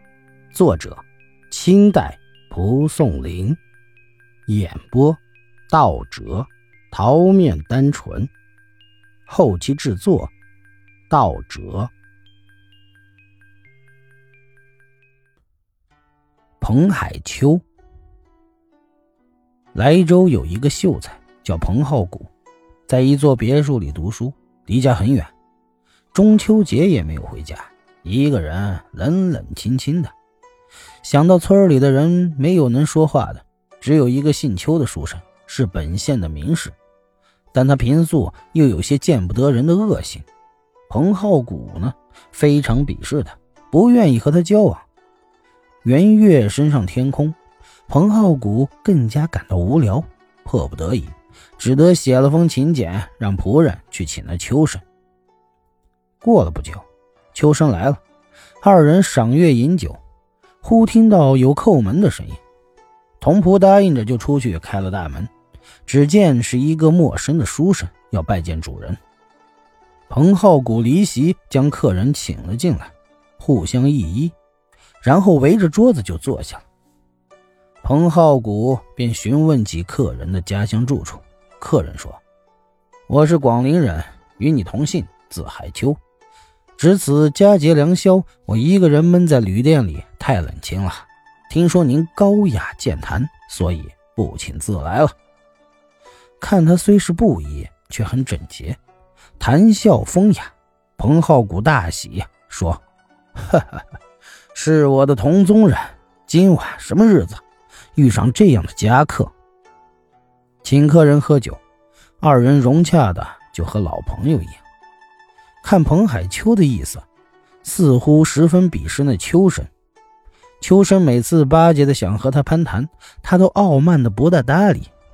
作者：清代蒲松龄，演播：道哲、桃面单纯，后期制作：道哲。彭海秋，莱州有一个秀才叫彭浩谷。在一座别墅里读书，离家很远，中秋节也没有回家，一个人冷冷清清的。想到村里的人没有能说话的，只有一个姓邱的书生，是本县的名士，但他平素又有些见不得人的恶行。彭浩谷呢，非常鄙视他，不愿意和他交往。圆月升上天空，彭浩谷更加感到无聊，迫不得已。只得写了封请柬，让仆人去请了秋生。过了不久，秋生来了，二人赏月饮酒，忽听到有叩门的声音。童仆答应着就出去开了大门，只见是一个陌生的书生要拜见主人。彭浩谷离席，将客人请了进来，互相一揖，然后围着桌子就坐下了。彭浩谷便询问起客人的家乡住处。客人说：“我是广陵人，与你同姓，字海秋。值此佳节良宵，我一个人闷在旅店里，太冷清了。听说您高雅健谈，所以不请自来了。”看他虽是布衣，却很整洁，谈笑风雅。彭浩谷大喜，说：“ 哈哈，是我的同宗人。今晚什么日子，遇上这样的佳客？”请客人喝酒，二人融洽的就和老朋友一样。看彭海秋的意思，似乎十分鄙视那秋生。秋生每次巴结的想和他攀谈，他都傲慢的不大搭理。